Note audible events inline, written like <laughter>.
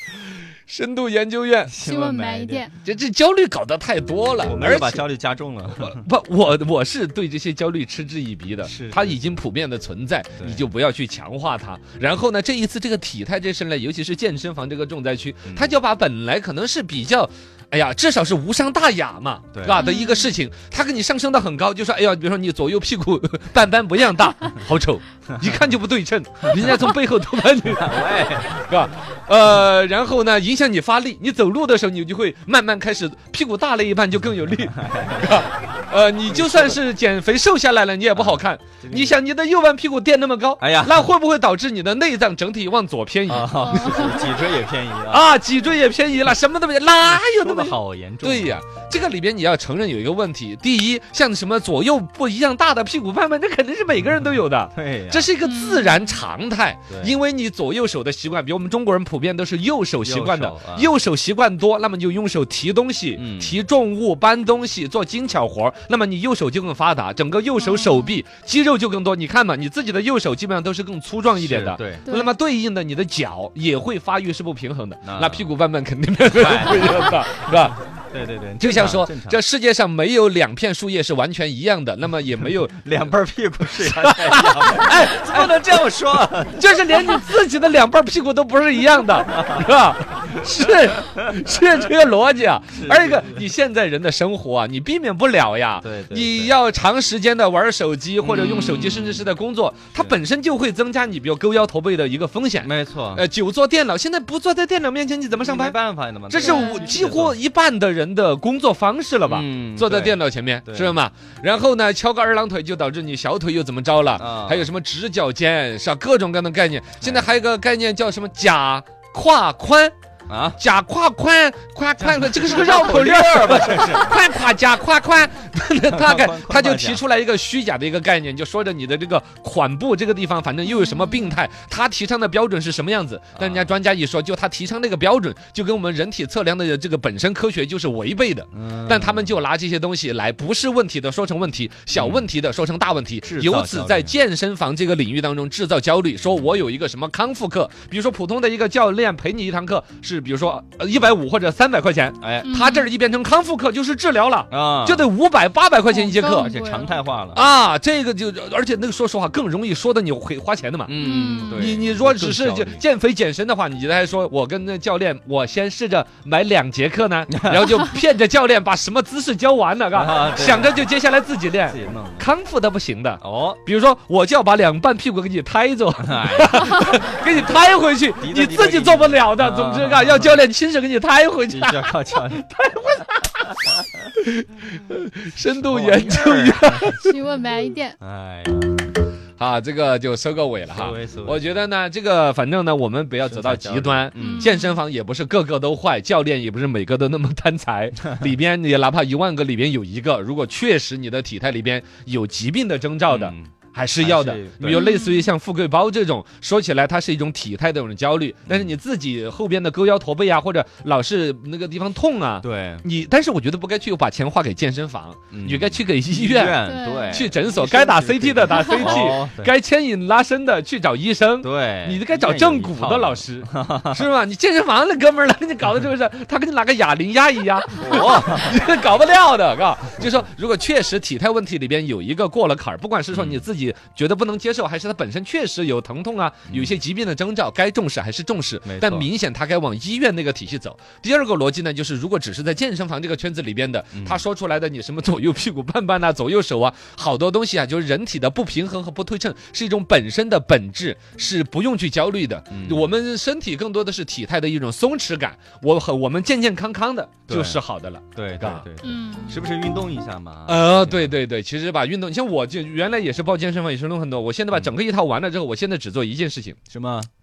深度研究院，新闻买一点，这这焦虑搞得太多了我，们而又把且。焦虑加重了，不，我我是对这些焦虑嗤之以鼻的，是它已经普遍的存在，对你就不要去强化它。然后呢，这一次这个体态这事呢，尤其是健身房这个重灾区，嗯它就把本来可能是比较。哎呀，至少是无伤大雅嘛，对嗯吧？的一个事情，他给你上升到很高，就说，哎呀，比如说你左右屁股 <laughs> 半般不一样大，好丑，一看就不对称，人家从背后偷拍你， <laughs> 喂，是吧？呃，然后呢，影响你发力，你走路的时候你就会慢慢开始屁股大了一半就更有 <laughs> 力，是吧？呃，你就算是减肥瘦下来了，你也不好看。你想你的右半屁股垫那么高，哎呀那会不会导致你的内脏整体往左偏移？啊，脊椎也偏移啊，哦啊，脊椎也偏移了，什么都没有，哪有那说么的好严 <laughs> 重。啊对呀、，这个里边你要承认有一个问题，第一，像什么左右不一样大的屁股瓣瓣，这肯定是每个人都有的。对呀，这是一个自然常态，嗯对因为你左右手的习惯，比如我们中国人普遍都是右手习惯的，右手啊习惯多，那么你就用手提东西、嗯提重物、搬东西、做精巧活儿，那么你右手就更发达，整个右手手臂、嗯肌肉就更多。你看嘛，你自己的右手基本上都是更粗壮一点的是，对，那么对应的你的脚也会发育是不平衡的，那那屁股瓣瓣肯定变得不一样 <laughs> 的，是吧？对对对，就像说正常，这世界上没有两片树叶是完全一样的，那么也没有，两半屁股 <laughs> 是呀，哎，不能这样说啊，就是连你自己的两半屁股都不是一样的，是吧？是是这个逻辑啊。而一个，你现在人的生活啊，你避免不了呀。对对你对嗯要长时间的玩手机或者用手机，甚至是在工作，它是本身就会增加你比如勾腰驼背的一个风险。没错，呃，久坐电脑，现在不坐在电脑面前，你怎么上班没？办法，你怎么这是我对几乎一半的人的工作方式了吧？嗯坐在对电脑前面，对是吗？然后呢，敲个二郎腿就导致你小腿又怎么着了？啊还有什么直角肩是吧？各种各样的概念。现在还有一个概念叫什么假胯宽？啊，假胯宽，胯宽， <laughs> 这个是个绕口令儿 <laughs> 吧？宽胯假胯 <laughs> 宽，大概宽 <laughs> 他就胯提假出来一个虚假的一个概念，就说着你的这个髋部这个地方，反正又有什么病态，他提倡的标准是什么样子？但人家专家一说，就他提倡那个标准，就跟我们人体测量的这个本身科学就是违背的。嗯但他们就拿这些东西来，不是问题的说成问题，小问题的说成大问题嗯制，造由此焦虑在健身房这个领域当中制造焦虑，说我有一个什么康复课，比如说普通的一个教练陪你一堂课是比如说呃一百五或者三百块钱，哎他这儿一变成康复课就是治疗了，啊，就得五百八百块钱一节哦课而且常态化了，啊，这个就而且那个说实话更容易说的你会花钱的嘛。嗯对你你如果只是就更焦虑减肥健身的话，你还说我跟那教练，我先试着买两节课呢，然 <laughs> 后就骗着教练把什么姿势教完了，嘎啊，对想着就接下来自己自练，己弄康复的不行的。 <laughs> 哦，比如说，我就要把两半屁股给你抬走，哎， <laughs> 给你抬回去，敌你对自己做不了的。敌对总敌之，嘎，要教练亲手给你抬回去啊你。就要 <laughs> 靠教练，深度研究一下，去问买一点，哎，啊，这个就收个尾了哈收尾收。尾我觉得呢，这个反正呢，我们不要走到极端。嗯健身房也不是个个都坏，教练也不是每个都那么贪 <laughs> 财。里边也哪怕一万个里边有一个，如果确实你的体态里边有疾病的征兆的，嗯还是要的还是。比对如类似于像富贵包这种，说起来它是一种体态的一种焦虑，嗯但是你自己后边的勾腰驼背啊，或者老是那个地方痛啊，对，你但是我觉得不该去把钱花给健身房，嗯你该去给医院、对对，去诊所，该打 CT 的打 CT，哦对该牵引拉伸的去找医生。对，你该找正骨的老师，是吧？你健身房那哥们儿来，你搞的这个事儿，他给你拿个哑铃压一压，我，这搞不掉的，嘎。就说如果确实体态问题里边有一个过了坎儿，不管是说你自己觉得不能接受，还是他本身确实有疼痛啊，有一些疾病的征兆，该重视还是重视没错，但明显他该往医院那个体系走。第二个逻辑呢，就是如果只是在健身房这个圈子里边的，他说出来的你什么左右屁股瓣瓣呐、左右手啊，好多东西啊，就是人体的不平衡和不对称是一种本身的本质，是不用去焦虑的。嗯我们身体更多的是体态的一种松弛感，我很我们健健康康的对就是好的了。对对对，对嗯，时不时运动一下嘛，呃，对对对，其实吧，运动，像我就原来也是报健身房，也是弄很多。我现在把整个一套完了之后，我现在只做一件事情，什么